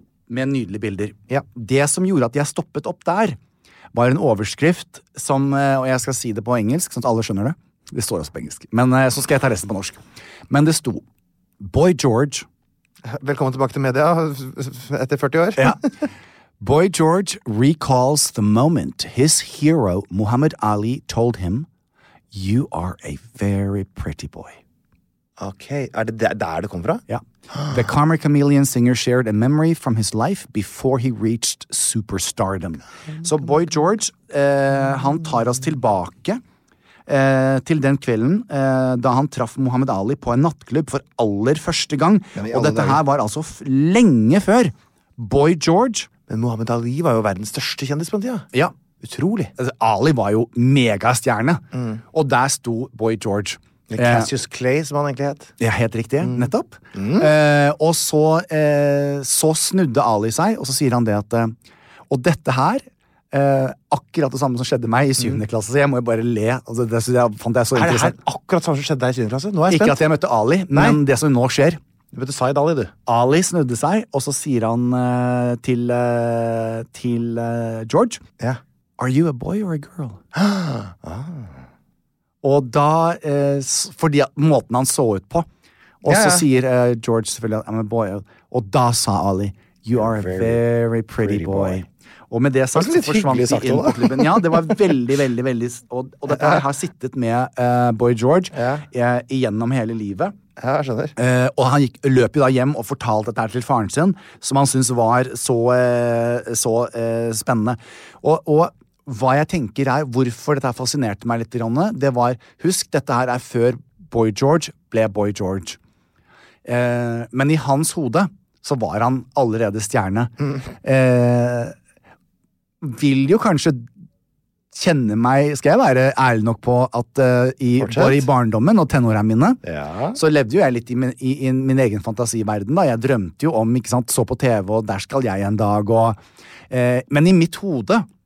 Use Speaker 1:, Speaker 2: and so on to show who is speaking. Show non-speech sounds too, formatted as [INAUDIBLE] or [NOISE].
Speaker 1: med nydelige bilder.
Speaker 2: Ja.
Speaker 1: Det som gjorde at jeg stoppet opp der, var en overskrift som eh, Og jeg skal si det på engelsk, sånn at alle skjønner det. Det står også på engelsk. Men eh, så skal jeg ta resten på norsk. Men det sto Boy George
Speaker 2: Velkommen tilbake til media etter 40 år. [LAUGHS]
Speaker 1: Ja. Boy George recalls the moment his hero, Muhammad Ali, told him, You are a very pretty boy.
Speaker 2: Ok, Er det der, der det kom fra? [GASPS]
Speaker 1: Yeah. The Karma Chameleon singer shared a memory from his life before he reached superstardom. Så Boy George, eh, han tar oss tilbake eh, til den kvelden eh, da han traff Muhammad Ali på en nattklubb for aller første gang.
Speaker 2: Ja, men i
Speaker 1: Og
Speaker 2: alle
Speaker 1: dette
Speaker 2: dager.
Speaker 1: her var altså f lenge før Boy George
Speaker 2: Men Mohammed Ali var jo verdens største kjendis på den tida.
Speaker 1: Ja.
Speaker 2: Utrolig.
Speaker 1: Altså, Ali var jo megastjerne, og der sto Boy George.
Speaker 2: Mm.
Speaker 1: Eh,
Speaker 2: Cassius Mm. Clay, som han egentlig het.
Speaker 1: Ja, helt riktig. Nettopp. Eh, og så, eh, så snudde Ali seg, og så sier han det at eh, Og dette her eh, Akkurat det samme som skjedde meg i syvende klasse, så jeg må jo bare le. Altså, det, synes jeg, fant jeg så
Speaker 2: Mm. Er det her
Speaker 1: interessant.
Speaker 2: akkurat samme som skjedde deg i 7. klasse? Nå er jeg
Speaker 1: Ikke
Speaker 2: spent.
Speaker 1: at jeg møtte Ali, men
Speaker 2: Nei.
Speaker 1: det som nå skjer.
Speaker 2: Du møtte Zaid Ali, du.
Speaker 1: Ali snudde seg, og så sier han eh, til, eh, til eh, George
Speaker 2: Ja.
Speaker 1: Are you a boy or a girl? Og da eh, s- Fordi at måten han så ut på. Og
Speaker 2: Ja,
Speaker 1: så
Speaker 2: ja.
Speaker 1: sier eh, George selvfølgelig at I'm a boy. Og da sa Ali You are a very pretty,
Speaker 2: pretty
Speaker 1: boy. Og med det sagt
Speaker 2: Det var litt
Speaker 1: så forsvant
Speaker 2: hyggelig
Speaker 1: de
Speaker 2: sagt,
Speaker 1: inn på
Speaker 2: da.
Speaker 1: klubben. Ja, det var veldig, veldig, veldig s- Og, og dette her har sittet med eh, Boy George
Speaker 2: Ja.
Speaker 1: eh, igjennom hele livet.
Speaker 2: Ja, jeg skjønner.
Speaker 1: Eh, og han gikk, løp jo da hjem og fortalte dette her til faren sin, som han syntes var så, eh, så eh, spennende. Og, og hva jeg tenker er hvorfor dette her fascinerte meg litt, grann, det var Husk, dette her er før Boy George ble Boy George. Eh, men i hans hode så var han allerede stjerne. Eh, vil jo kanskje kjenne meg Skal jeg være ærlig nok på at eh, i,
Speaker 2: Fortsett.
Speaker 1: bare i barndommen og tenårene mine
Speaker 2: Ja.
Speaker 1: så levde jo jeg litt i min, i, i min egen fantasiverden. da. Jeg drømte jo om ikke sant, Så på TV, og der skal jeg en dag, og eh, Men i mitt hode